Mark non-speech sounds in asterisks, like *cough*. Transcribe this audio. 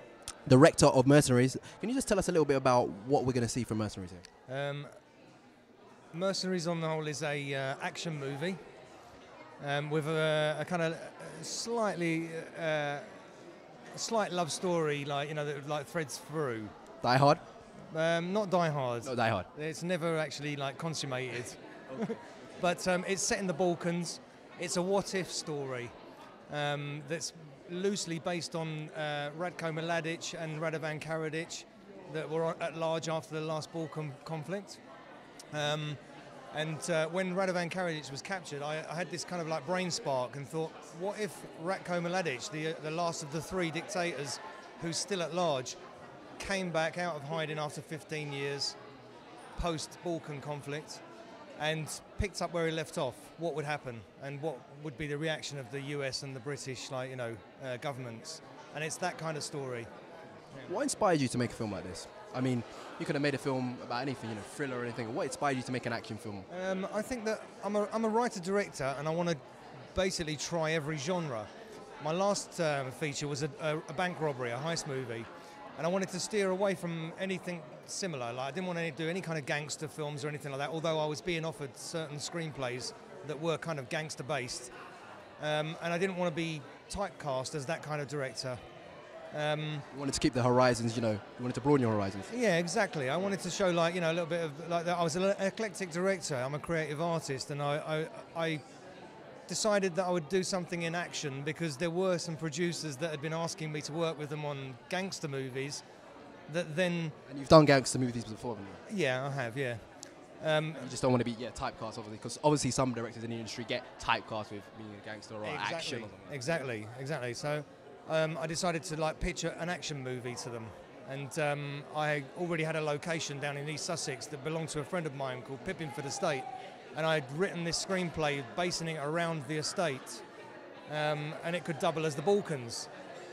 director of Mercenaries. Can you just tell us a little bit about what we're going to see from Mercenaries here? Um, Mercenaries on the whole is a uh, action movie um, with a, a kind of slightly uh, slight love story, like you know, that like threads through. Die Hard? Um, not Die Hard. No, Die Hard. It's never actually like consummated. *laughs* but um, it's set in the Balkans. It's a what-if story um, that's loosely based on uh, Ratko Mladic and Radovan Karadzic that were at large after the last Balkan conflict. Um, and uh, when Radovan Karadzic was captured, I, I had this kind of like brain spark and thought, what if Ratko Mladic, the, the last of the three dictators who's still at large, came back out of hiding after 15 years, post Balkan conflict, and picked up where he left off? What would happen, and what would be the reaction of the US and the British, like you know, uh, governments? And it's that kind of story. What inspired you to make a film like this? I mean, you could have made a film about anything, you know, thriller or anything. What inspired you to make an action film? Um, I think that I'm a, I'm a writer director and I want to basically try every genre. My last um, feature was a, a, a bank robbery, a heist movie, and I wanted to steer away from anything similar. Like I didn't want to do any kind of gangster films or anything like that. Although I was being offered certain screenplays that were kind of gangster based, um, and I didn't want to be typecast as that kind of director. Um, You wanted to keep the horizons, you know, you wanted to broaden your horizons. yeah, exactly. I wanted to show like you know a little bit of like that. I was an eclectic director. I'm a creative artist, and I, I I decided that I would do something in action because there were some producers that had been asking me to work with them on gangster movies. That then, And you've done gangster movies before, haven't you? yeah, I have, yeah. Um, You just don't want to be, yeah, typecast, obviously, because obviously some directors in the industry get typecast with being a gangster or exactly, action or something. exactly, exactly. So um, I decided to like pitch an action movie to them, and um, I already had a location down in East Sussex that belonged to a friend of mine called Pippingford the Estate, and I'd written this screenplay basing it around the estate, um, and it could double as the Balkans,